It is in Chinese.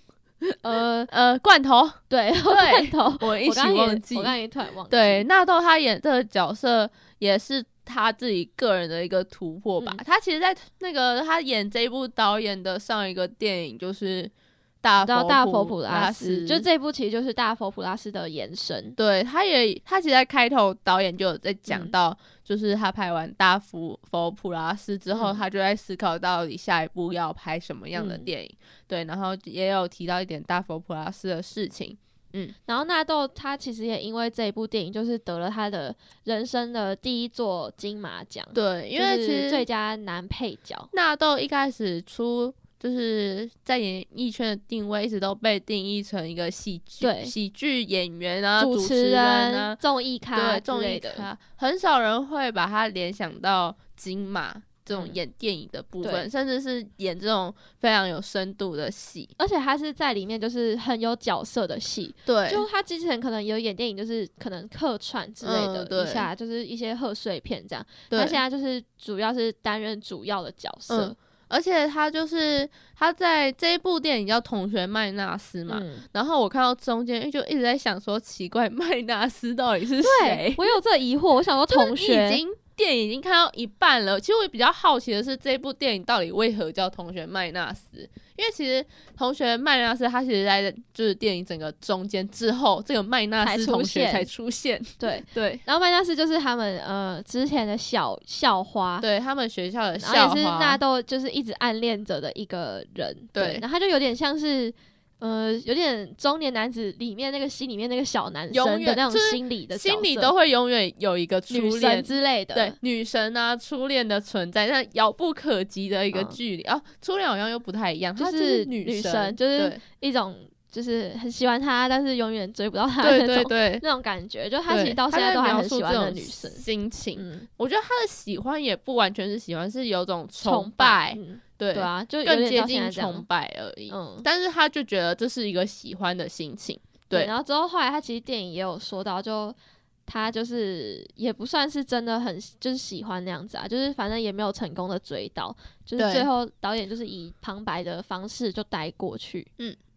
呃，呃，罐头， 对，罐头，我 一我起刚刚也忘记我。刚刚也突然忘记，对，纳豆他演这个角色也是他自己个人的一个突破吧。嗯他其实，在那个他演这一部导演的上一个电影就是大到佛大佛佛普拉斯，就这部其实就是大佛普拉斯的延伸。对，他也他其实在开头导演就有在讲嗯到，就是他拍完《大佛佛普拉斯》之后，嗯他就在思考到底下一步要拍什么样的嗯电影。对，然后也有提到一点《大佛普拉斯》的事情。然后纳豆他其实也因为这一部电影，就是得了他的人生的第一座金马奖，对，因就为是其最实佳男配角。纳豆一开始出。就是在演艺圈的定位一直都被定义成一个喜剧对喜剧演员啊、主主持人啊、人、综艺咖对，之综艺类的，咖，很少人会把它联想到金马这种嗯演电影的部对分，甚至是演这种非常有深度的戏。而且他是在里面就是很有角色的戏，对，就他之前可能有演电影，就是可能客串之类嗯的，对一下就是一些贺岁片这样。对他现在就是主要是担任主要的角色嗯，而且他就是他在这一部电影叫《同学麦纳斯》嘛，嗯，然后我看到中间就一直在想说，奇怪， 麦纳斯到底是对谁？我有这疑惑，我想说就是同你已学经。电影已经看到一半了，其实我比较好奇的是，这部电影到底为何叫《同学麦纳斯》？因为其实《同学麦纳斯》他其实在就是电影整个中间之后，这个麦纳才斯出同学现才 出现。对，对，然后麦纳斯就是他们呃之前的小校花，对他们学校的校啊然后也是花纳豆就是一直暗恋着的一个人，对然后他就有点像是。呃，有点中年男子里面那个心里面那个小男永生的远那种就是心理的角色，心里都会永远有一个女初神恋。之类的，对，女神啊，初恋的存在，那遥不可及的一个嗯距离、啊。初恋好像又不太一样，就她是女女神，神就是对一种就是很喜欢他，但是永远追不到他的对那种对对，那种感觉，就他其对实到现在在都还描很述喜欢这的种女生，心情。嗯，我觉得他的喜欢也不完全是喜欢，是有种崇拜拜，，嗯对对啊，就有更点接到现近在这崇样，拜而已。嗯，但是他就觉得这是一个喜欢的心情，对然后之后后来他其实电影也有说到，就他就是也不算是真的很就是喜欢那样子啊，就是反正也没有成功的追到，就是对最后导演就是以旁白的方式就带过去。